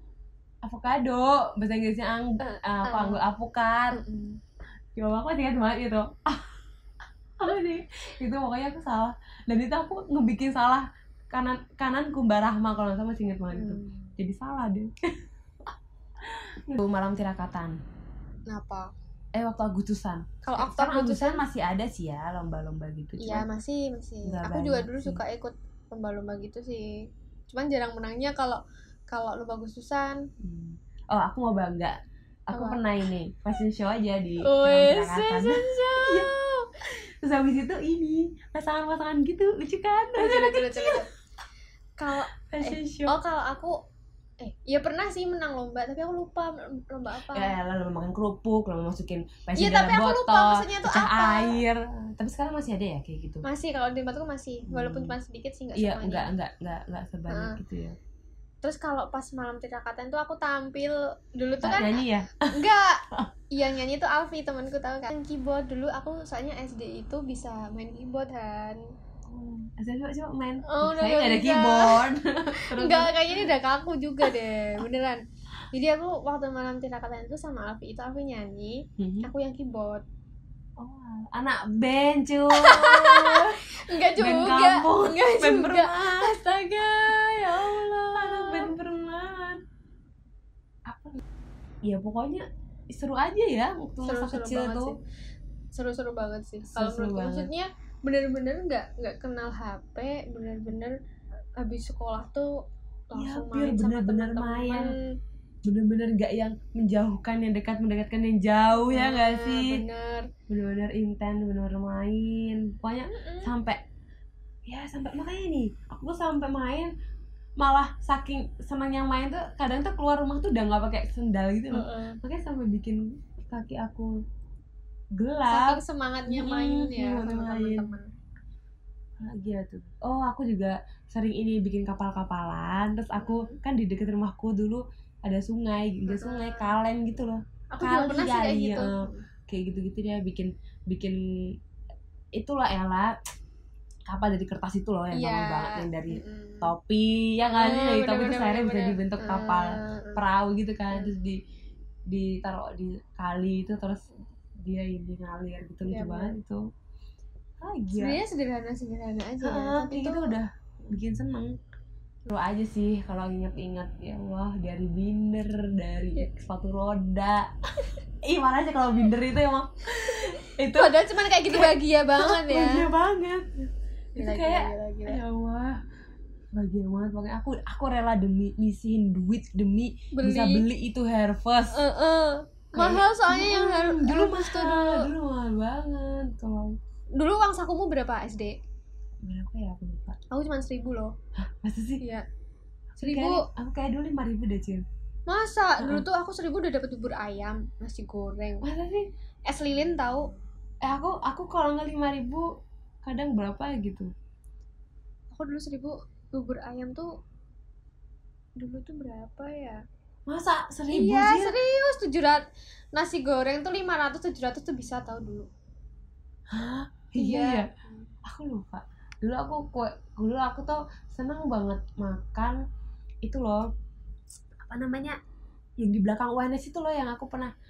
Avocado Bahasa Inggrisnya ang Eh, apa eh. anggur avokat Mm-mm. Ya Allah, aku masih ingat banget itu Apa sih? Itu pokoknya aku salah Dan itu aku ngebikin salah Kanan kanan Kumbar Rahma kalau nggak salah masih ingat banget itu Hmm. Jadi salah deh Itu malam tirakatan Kenapa? Eh waktu Agustusan Kalau after Sekarang Agustusan masih ada sih ya Lomba-lomba gitu Iya Cuman masih masih. nggak Aku juga banyak dulu sih. suka ikut lomba-lomba gitu sih. Cuman jarang menangnya kalau kalau lu bagus susan. Hmm. Oh, aku mau bangga. Apa? Aku Oh, pernah ini fashion show aja di Wes, Jakarta. Iya. Terus habis itu ini pasangan-pasangan gitu, lucu kan? Kalau Fashion show. oh kalau aku eh ya pernah sih menang lomba tapi aku lupa lomba apa. Ya, lalu makan kerupuk, lalu masukin oh. Iya, pasir tapi dalam aku lupa botol, maksudnya tuh pecah apa. air. Tapi sekarang masih ada ya kayak gitu. Masih kalau di tempatku masih walaupun Hmm. cuma sedikit sih nggak Iya, semuanya. enggak, enggak, enggak, enggak sebanyak Heeh. gitu ya. Terus kalau pas malam tirakatan tuh aku tampil dulu tuh kan Tak nyanyi ya? Enggak. Yang nyanyi itu Alfi temanku tahu kan. Yang keyboard dulu aku soalnya SD itu bisa main keyboard kan. Saya coba, coba main. Oh, udah nggak Saya nggak ada bisa. keyboard. Terus- Enggak, kayaknya ini udah kaku juga deh, beneran. Jadi aku waktu malam tirakatan itu sama Alfi itu Alfi nyanyi, Mhm. aku yang keyboard. Oh, anak band cuy. Enggak juga. Band kampung, Enggak band juga. perumahan. Astaga, ya Anak Allah. band perumahan. Apa? Ya pokoknya seru aja ya waktu masa Seru-seru kecil banget tuh. sih. Seru-seru banget sih. Kalau Seru-seru menurutku banget. maksudnya bener-bener nggak nggak kenal HP, bener-bener habis sekolah tuh Iya, langsung pure main sama bener-bener teman-teman. main. Bener-bener nggak yang menjauhkan yang dekat mendekatkan yang jauh ya nggak Nah, sih. Bener. Bener-bener intens, bener-bener main. Pokoknya sampai ya sampai makanya nih aku tuh sampai main malah saking senang yang main tuh kadang tuh keluar rumah tuh udah nggak pakai sendal gitu loh Heeh. makanya sampai bikin kaki aku gelap Saking semangatnya Mm-mm, main ya semangat sama main. teman-teman. lagi ya tuh oh aku juga sering ini bikin kapal-kapalan terus aku Hmm. kan di deket rumahku dulu ada sungai ada Hmm. sungai kalen gitu loh Aku juga Kali pernah sih kayak kali, eh, gitu. heeh. kayak gitu-gitu dia bikin bikin itulah Ella kapal dari kertas itu loh yang Iya. Hmm, lama banget yang dari Mm-mm. topi ya kan Heeh, dari topi bener-bener, terus akhirnya bisa bener-bener. dibentuk Hmm. kapal Iya, Heeh. perahu gitu kan Hmm. terus di ditaruh di kali itu terus dia ini ngalir gitu Iya, lucu banget itu lagi ya Sebenarnya sederhana-sederhana aja ya, Heeh, tapi kayak tuh gitu udah bikin seneng Seru aja sih kalau inget-inget ya Allah dari binder Iya. dari sepatu roda ih mana aja kalau binder itu emang itu padahal cuman Iya. kayak gitu bahagia banget ya. iya. bahagia banget itu Gila, kayak gila, gila, gila. ya Allah bahagia banget pokoknya aku aku rela demi nyisihin duit demi Beli. bisa beli itu hair first Eh, eh. mahal soalnya yang Mm, harus dulu harus mahal tuh dulu dulu mahal banget kalau dulu uang sakumu berapa SD berapa ya aku lupa aku cuma seribu loh masa iya sih Kayak- seribu aku kayak dulu lima ribu deh cil masa dulu tuh aku seribu udah dapat bubur ayam nasi goreng masa sih es lilin tahu eh aku aku kalau nggak lima ribu kadang berapa gitu aku dulu seribu bubur ayam tuh dulu tuh berapa ya masa seribu Iya Cil? serius tujuh nasi goreng tuh 500 700 tuh bisa tahu dulu. Hah? iya ya aku lupa dulu aku kue dulu aku tuh seneng banget makan itu loh apa namanya yang di belakang UNS itu loh yang aku pernah